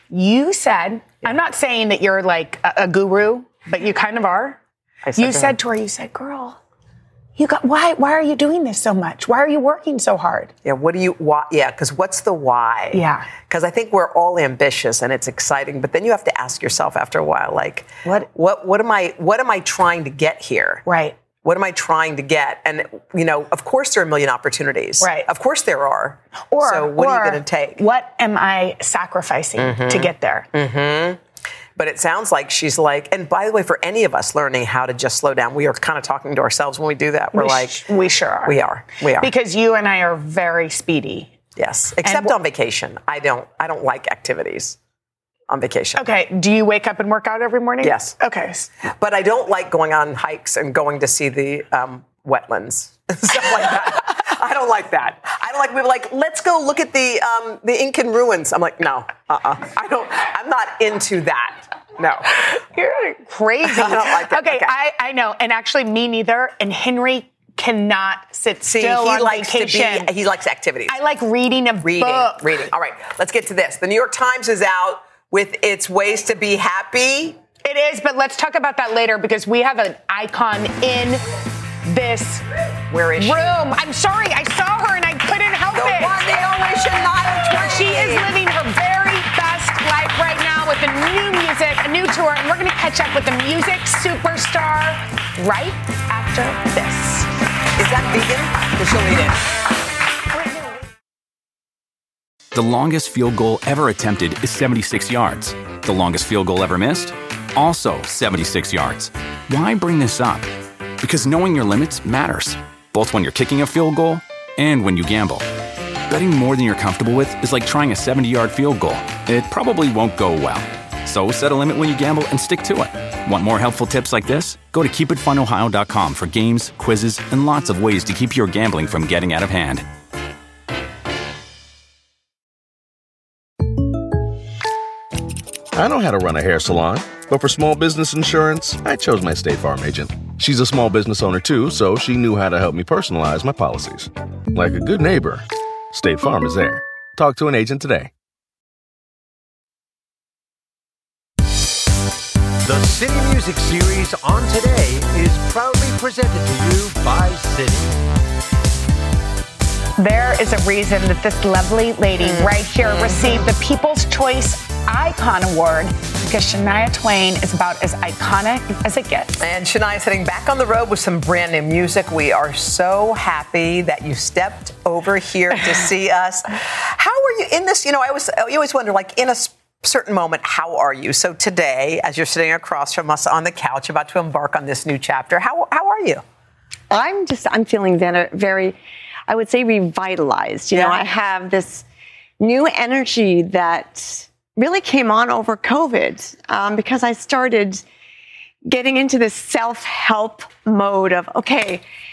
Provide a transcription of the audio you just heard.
You said, I'm not saying that you're like a, a guru, but you kind of are. said to you her- said to her, you said, girl, you got why why are you doing this so much? Why are you working so hard? Yeah, what do you why yeah, cuz what's the why? Yeah. Cuz I think we're all ambitious and it's exciting, but then you have to ask yourself after a while like What- what what am I what am I trying to get here? Right. What am I trying to get? And you know, of course there are a million opportunities. Right. Of course there are. Or so what are or you going to take? Mm-hmm. What am I sacrificing to get there? But it sounds like she's like and by the way for any of us learning how to just slow down, we are kind of talking to ourselves when we do that. We're We like sh- we sure are. we are. We are. Because you and I are very speedy. yes, except wh- on vacation. I don't I don't like activities on vacation. Okay. Do you wake up and work out every morning? Yes. Okay. s- But I don't like going on hikes and going to see the um, wetlands, stuff like that. I don't like that. I don't like people like let's go look at the um, the Incan ruins. I'm like no, uh, uh I don't. I'm not into that. No. You're crazy. I don't like it. Okay, Okay. I, I know. And actually, me neither. And Henry cannot sit See, still he on likes vacation. to be. He likes activities. I like reading a reading. book. Reading. All right, let's get to this. The New York Times is out with its ways to be happy. It is, but let's talk about that later because we have an icon in this Where is she? room. I'm sorry, I saw her and I couldn't help The it. one, the only Shania Twain. She is living her very best life right now with a new music, a new tour, and we're going to catch up with the music superstar right after this. Is that vegan? Because she'll eat it. The longest field goal ever attempted is 76 yards. The longest field goal ever missed? Also 76 yards. Why bring this up? Because knowing your limits matters, both when you're kicking a field goal and when you gamble. Betting more than you're comfortable with is like trying a 70 yard field goal, it probably won't go well. So set a limit when you gamble and stick to it. Want more helpful tips like this? Go to keepitfunohio.com for games, quizzes, and lots of ways to keep your gambling from getting out of hand. I know how to run a hair salon, but for small business insurance, I chose my State Farm agent. She's a small business owner too, so she knew how to help me personalize my policies. Like a good neighbor, State Farm is there. Talk to an agent today. The City Music Series on today is proudly presented to you by City. There is a reason that this lovely lady Mm-hmm. right here received the People's Choice Icon Award because Shania Twain is about as iconic as it gets. And Shania's heading back on the road with some brand new music. We are so happy that you stepped over here to see us. How are you in this? You know, I always, you always wonder, like, in a s- certain moment, how are you? So today, as you're sitting across from us on the couch about to embark on this new chapter, how, how are you? I'm just I'm feeling very, very I would say revitalized. You know, I have this new energy that really came on over COVID um, because I started getting into this self-help mode of okay.